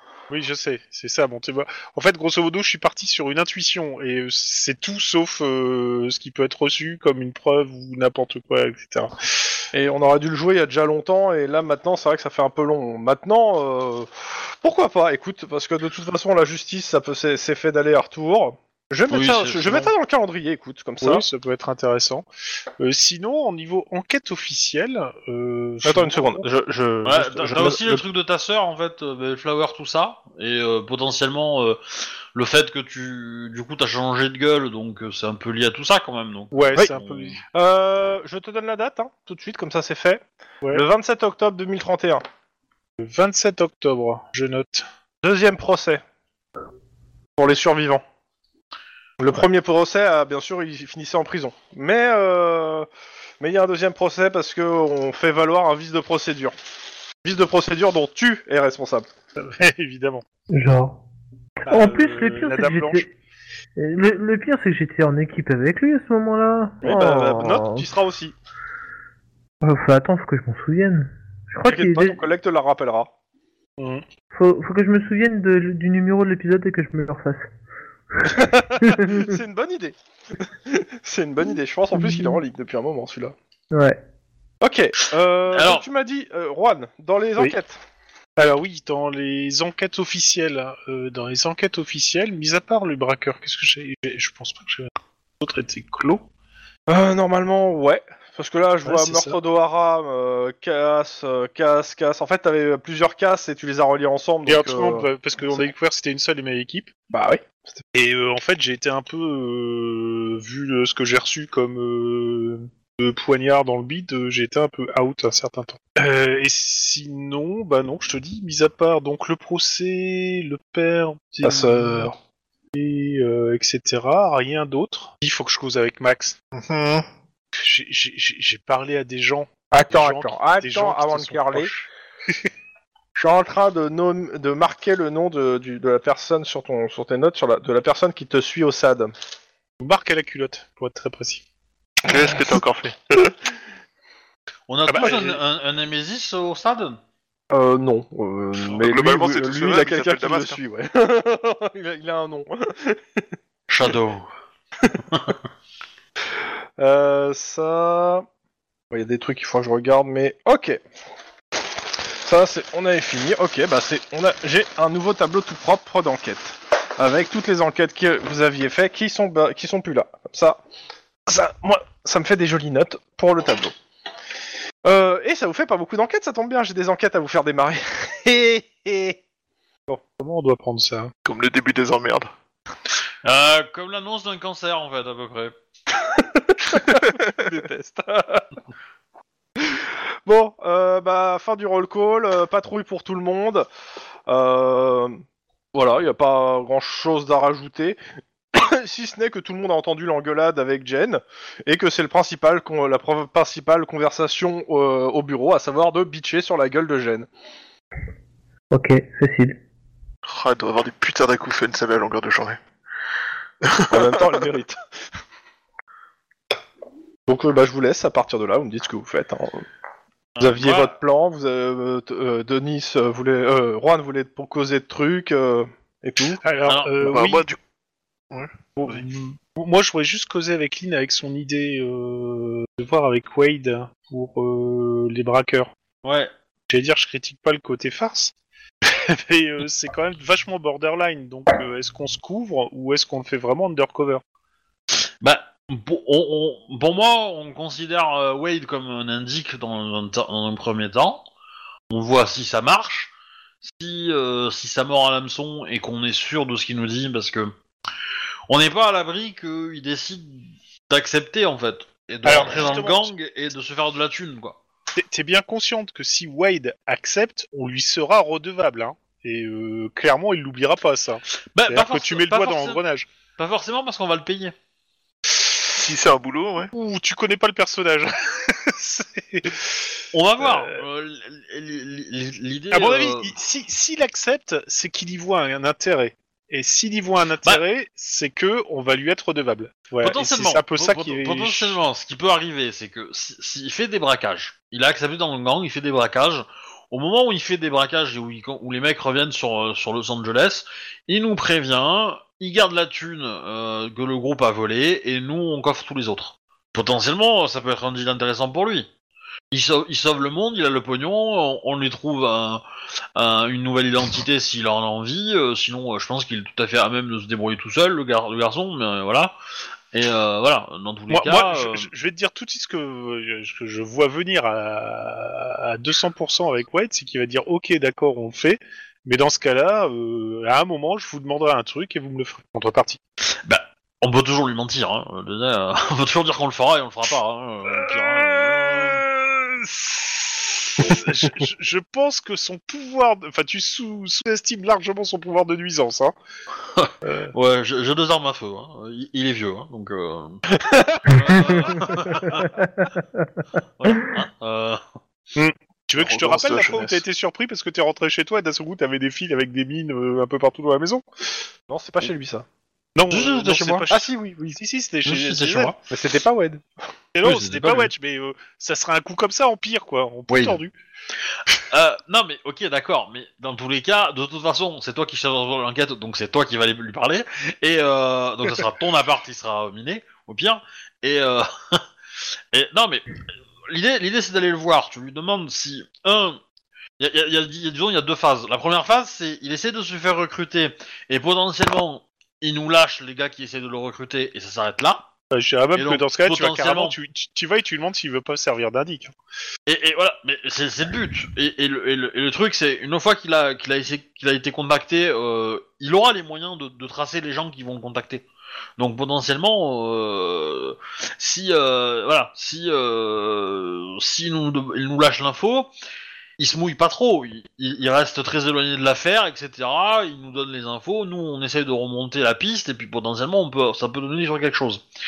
Oui, je sais, c'est ça. Bon, tu vois. En fait, grosso modo, je suis parti sur une intuition et euh, c'est tout sauf euh, ce qui peut être reçu comme une preuve ou n'importe quoi, etc. Ah, Et on aurait dû le jouer il y a déjà longtemps et là maintenant c'est vrai que ça fait un peu long. Maintenant euh, pourquoi pas écoute parce que de toute façon la justice ça peut c'est c'est fait d'aller-retour. Je vais mettre, Oui, ça, c'est je, je sûr. vais mettre ça dans le calendrier écoute comme ça. Oui, ça peut être intéressant. Euh, sinon, au niveau enquête officielle, euh, je- Attends une seconde. Je, je, Ouais, Euh, je- t'as je- t'as le- aussi le, le- truc de ta sœur en fait, euh, Bellflower, tout ça, et euh, potentiellement euh, le fait que tu, du coup, t'as changé de gueule, donc euh, c'est un peu lié à tout ça quand même. Donc. Ouais, Oui. c'est un peu. Euh, je te donne la date hein, tout de suite comme ça c'est fait. Ouais. Le 27 octobre 2031. Le 27 octobre, je note. Deuxième procès pour les survivants. Le premier procès, a, bien sûr, il finissait en prison. Mais euh, mais il y a un deuxième procès parce que on fait valoir un vice de procédure. Vice de procédure dont tu es responsable. Évidemment. Genre. Bah, en plus, euh, le pire, la c'est Dame que Blanche. j'étais. Le, le pire, c'est que j'étais en équipe avec lui à ce moment-là. Oui, bah, bah, Oh. note, tu y seras aussi. Oh, faut attendre, faut que je m'en souvienne. Je crois qu'il T'inquiète est pas, dé- ton collègue te la rappellera. faut, faut que je me souvienne de- du numéro de l'épisode et que je me le refasse. C'est une bonne idée. C'est une bonne idée. Je pense en plus qu'il est en ligne depuis un moment celui-là. ouais. Ok. Euh, donc Alors- tu m'as dit, euh, Juan, dans les Oui. enquêtes. Alors oui, dans les enquêtes officielles, euh, dans les enquêtes officielles, mis à part le braqueur, qu'est-ce que j'ai j'ai- Je pense pas que j'ai l'autre était clos. Euh, normalement, ouais. Parce que là, je Ouais, vois c'est meurtre ça. d'Ohara, euh, casse, euh, casse, casse. En fait, t'avais plusieurs casses et tu les as reliés ensemble. Et Donc, autrement, euh, bah, parce qu'on a découvert que c'était une seule et même équipe. Bah oui. Et euh, en fait, j'ai été un peu euh, vu le- ce que j'ai reçu comme euh, de poignard dans le bide, euh, j'ai été un peu out un certain temps. Euh, et sinon, bah non, je te dis, mis à part donc le procès, le père, Ta sœur. et euh, etc. Rien d'autre. Il faut que je cause avec Max. Mhm. J'ai- J'ai j'ai- j'ai parlé à des gens. Attends, Des gens attends, qui- des attends, gens qui avant te de sont parler. proches. Je suis en train de, nom- de marquer le nom de, du- de la personne sur, ton, sur tes notes, sur la, de la personne qui te suit au SAD. Je vous marque à la culotte, pour être très précis. Qu'est-ce que t'as encore fait On a Ah bah, tous un, j'ai- un, un Nemesis au stade Euh, non. euh, mais globalement, lui, c'est tout lui, seul, il a Ah, il quelqu'un s'appelle qui le hein. Damasque. suit, ouais. il, a, il a un nom. Shadow. Euh, ça. Il y a des trucs qu'il faut que je regarde, mais ok. Ça, c'est. On avait fini. Ok, bah c'est. On a. J'ai un nouveau tableau tout propre d'enquête avec toutes les enquêtes que vous aviez fait, qui sont ba- qui sont plus là. Comme ça, ça, moi, ça me fait des jolies notes pour le tableau. Euh, et ça vous fait pas beaucoup d'enquêtes, ça tombe bien. J'ai des enquêtes à vous faire démarrer. Hé, hé. Comment on doit prendre ça Comme le début des emmerdes. Euh, comme l'annonce d'un cancer en fait, à peu près. Je déteste. bon, euh, bah fin du roll call, euh, patrouille pour tout le monde. Euh, voilà, il n'y a pas grand chose à rajouter. si ce n'est que tout le monde a entendu l'engueulade avec Jen et que c'est le principal con- la pro- principale conversation euh, au bureau, à savoir de bitcher sur la gueule de Jen. Ok, facile. Ah, il doit avoir des putains d'acouphènes, ça va à longueur de journée. En même temps, elle le mérite. Donc euh, bah, je vous laisse à partir de là, vous me dites ce que vous faites. hein. Vous aviez Voilà. votre plan, vous avez, euh, t- euh, Denis euh, voulait, euh, Juan voulait pour causer de trucs euh, et tout. Alors, Alors, euh, Bah, oui, moi, du bon, bon, moi, je voudrais juste causer avec Lynn avec son idée euh, de voir avec Wade pour euh, les braqueurs. Ouais. J'allais dire, je critique pas le côté farce, mais euh, c'est quand même vachement borderline. Donc, euh, est-ce qu'on se couvre ou est-ce qu'on le fait vraiment undercover Bah, pour, on- on- pour moi, on considère euh, Wade comme un indique dans, un temps- dans un premier temps. On voit si ça marche, si, euh, si ça mord à l'hameçon et qu'on est sûr de ce qu'il nous dit, parce que on n'est pas à l'abri qu'il décide d'accepter en fait, et de Alors, rentrer dans le justement, gang et de se faire de la thune, quoi. T'es- T'es bien consciente que si Wade accepte, on lui sera redevable. Hein et euh, clairement, il l'oubliera pas, ça. Bah, C'est-à-dire que forc- tu mets le pas doigt dans forcément- l'engrenage. Pas forcément parce qu'on va le payer. Si c'est un boulot, ouais. Ouh, tu connais pas le personnage. C'est- On va voir. Euh, euh, l- l- l- L'idée. à mon avis, euh, il- si s'il accepte, c'est qu'il y voit un, intérêt. Et s'il y voit Bah, un intérêt, c'est que on va lui être redevable. Voilà. Et potentiellement, C'est un peu ça pot- qui est. potentiellement, ce qui peut arriver, c'est que s'il si, s'il fait des braquages, il a accepté dans le gang, il fait des braquages. Au moment où il fait des braquages et où, il- où les mecs reviennent sur, euh, sur Los Angeles, il nous prévient, il garde la thune euh, que le groupe a volée et nous on coffre tous les autres. Potentiellement, ça peut être un deal intéressant pour lui. Il sauve, il sauve le monde, il a le pognon, on, on lui trouve un- un- une nouvelle identité s'il en a envie, euh, sinon euh, je pense qu'il est tout à fait à même de se débrouiller tout seul, le, gar- le garçon, mais euh, voilà. Et euh, voilà, dans tous les Moi, cas. moi, euh, je, je- je vais te dire tout de suite ce que euh, je, que je vois venir à, à 200% avec White, c'est qu'il va dire ok d'accord on le fait, mais dans ce cas-là, euh, à un moment je vous demanderai un truc et vous me le ferez en contrepartie. bah, on peut toujours lui mentir. Hein. euh, déjà, euh, on peut toujours dire qu'on le fera et on le fera pas. hein, euh, au pire, hein, euh, Euh, je, je- je pense que son pouvoir, de- enfin tu sous- sous-estimes largement son pouvoir de nuisance. Hein. euh, Ouais, j'ai j'ai deux armes à feu. hein, Il, il est vieux, hein, donc. euh, Ah. voilà, hein, euh, Tu veux que je te Arrogance rappelle de la la fois où t'as jeunesse. été surpris parce que t'es rentré chez toi et d'un seul coup t'avais des fils avec des mines euh, un peu partout dans la maison Non, c'est pas chez lui ça. Non, Si, si, euh, c'était non, chez c'est moi. pas Ah si, oui, oui. Si, si, c'était si, chez, c'était chez chez elle. moi. Mais c'était pas Wed. Et non, Oui, c'était c'était pas pas Wedge, mais euh, ça serait un coup comme ça en pire, quoi, en plus Oui. tordu. euh, non, mais ok, d'accord, mais dans tous les cas, de toute façon, c'est toi qui charge de l'enquête, donc c'est toi qui va les- lui parler. Et euh, donc, ça sera ton appart qui sera euh, miné, au pire. Et, euh, et non, mais l'idée, l'idée, c'est d'aller le voir. Tu lui demandes si un, il y a, il y a- il y a- disons, il y a deux phases. La première phase, c'est il essaie de se faire recruter et potentiellement il nous lâche les gars qui essaient de le recruter et ça s'arrête là. Bah, je dirais même Et que donc, dans ce cas-là, tu vas potentiellement- carrément, tu, tu- tu vas et tu lui demandes s'il veut pas servir d'indic. Et, et voilà, mais c'est c'est le but. Et, et le, et le- et le truc, c'est une fois qu'il a qu'il a, essayé- qu'il a été contacté, euh, il aura les moyens de, de tracer les gens qui vont le contacter. Donc potentiellement, euh, si euh, voilà, si euh, si nous de- il nous lâche l'info, il se mouille pas trop. Il, il- il reste très éloigné de l'affaire, etc. Il nous donne les infos. Nous, on essaye de remonter la piste et puis potentiellement, on peut ça peut donner sur quelque chose.